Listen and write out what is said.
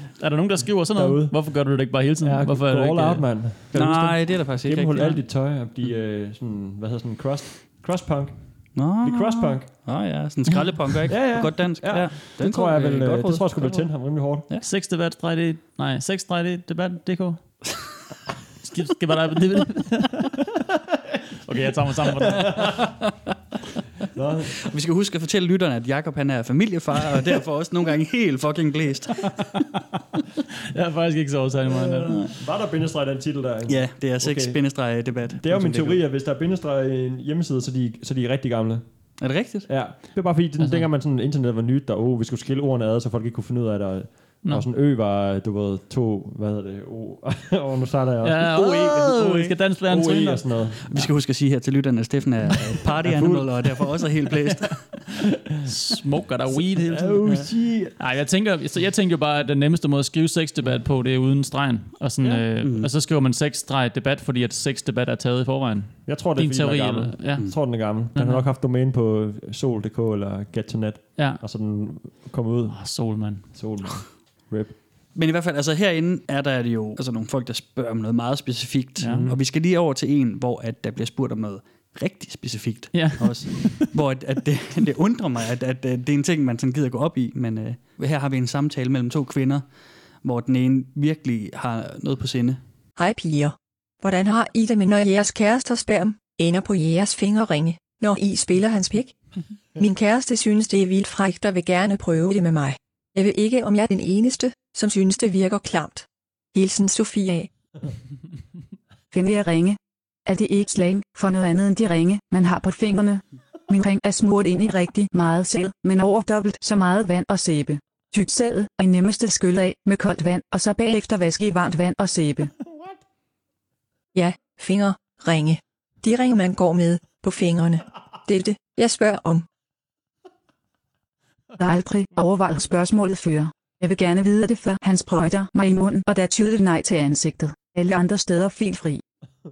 Er der nogen, der skriver sådan noget? Derude. Hvorfor gør du det ikke bare hele tiden? Ja, Hvorfor gå du all ikke, øh, out, mand. Kan du huske det? Nej, det er der faktisk ikke Gennemhul alt rigtigt. dit tøj og blive øh, sådan, hvad hedder sådan, cross, crosspunk. Nå, Blive crosspunk. Nå ja, sådan en skraldepunker, ikke? Ja, ja. På Godt dansk. Ja. Ja. Det, det tror jeg vel, øh, det tror jeg sgu vil tænde. tænde ham rimelig hårdt. øh, Sexdebat, 3D, nej, 6-3D, debat.dk. Skib, skib bare dig på det. Okay, jeg tager mig sammen for det. Nå, Vi skal huske at fortælle lytterne, at Jakob han er familiefar, og derfor også nogle gange helt fucking blæst. Jeg har faktisk ikke sovet særlig meget. Øh. var der bindestreg i den titel der? egentlig? Ja, det er sex Okay. okay. debat Det er jo min teori, at hvis der er bindestreg i en hjemmeside, så er de, så er de rigtig gamle. Er det rigtigt? Ja. Det er bare fordi, den, altså. dengang man sådan, internet var nyt, der oh, vi skulle skille ordene ad, så folk ikke kunne finde ud af det. og- Nå. Og sådan ø var, du ved, to, hvad hedder det, o. og nu starter jeg også. Ja, oh, vi skal danse lære en OE tryner. og sådan noget. Vi skal huske at sige her til lytterne, at Steffen er øh, party animal, og derfor også er helt blæst. Smoker der weed hele tiden. Oh, shit. Nej, jeg tænker, så jeg tænker jo bare, at den nemmeste måde at skrive sexdebat på, det er uden stregen. Og, sådan, ja. øh, og så skriver man sex-debat, fordi at sexdebat er taget i forvejen. Jeg tror, det er, Din fordi den er teori, gammel. eller? Ja. Mhm. Jeg tror, den er gammel. Den har nok haft domæne på sol.dk eller get2net, ja. og så den kom ud. Oh, sol, mand. Sol. Rip. Men i hvert fald, altså herinde er der jo altså nogle folk, der spørger om noget meget specifikt. Ja. Ja. Og vi skal lige over til en, hvor at der bliver spurgt om noget rigtig specifikt. Ja. Også, hvor at, at det, det undrer mig, at, at, øh, det er en ting, man sådan gider gå op i. Men øh, her har vi en samtale mellem to kvinder, hvor den ene virkelig har noget på sinde. Hej piger. Hvordan har I det med, når jeres kærester sperm ender på jeres fingerringe, når I spiller hans pik? Min kæreste synes, det er vildt frækt og vil gerne prøve det med mig. Jeg ved ikke, om jeg er den eneste, som synes, det virker klamt. Hilsen Sofie A. Finde jeg ringe. Er det ikke slang for noget andet end de ringe, man har på fingrene? Min ring er smurt ind i rigtig meget sæd, men over dobbelt så meget vand og sæbe. Tyk selv og i nemmeste skyld af med koldt vand, og så bagefter vaske i varmt vand og sæbe. Ja, fingre, ringe. De ringe, man går med på fingrene. Det er det, jeg spørger om. Der er aldrig overvejet spørgsmålet før. Jeg vil gerne vide det før han sprøjter mig i munden, og der er tydeligt nej til ansigtet. Alle andre steder filfri.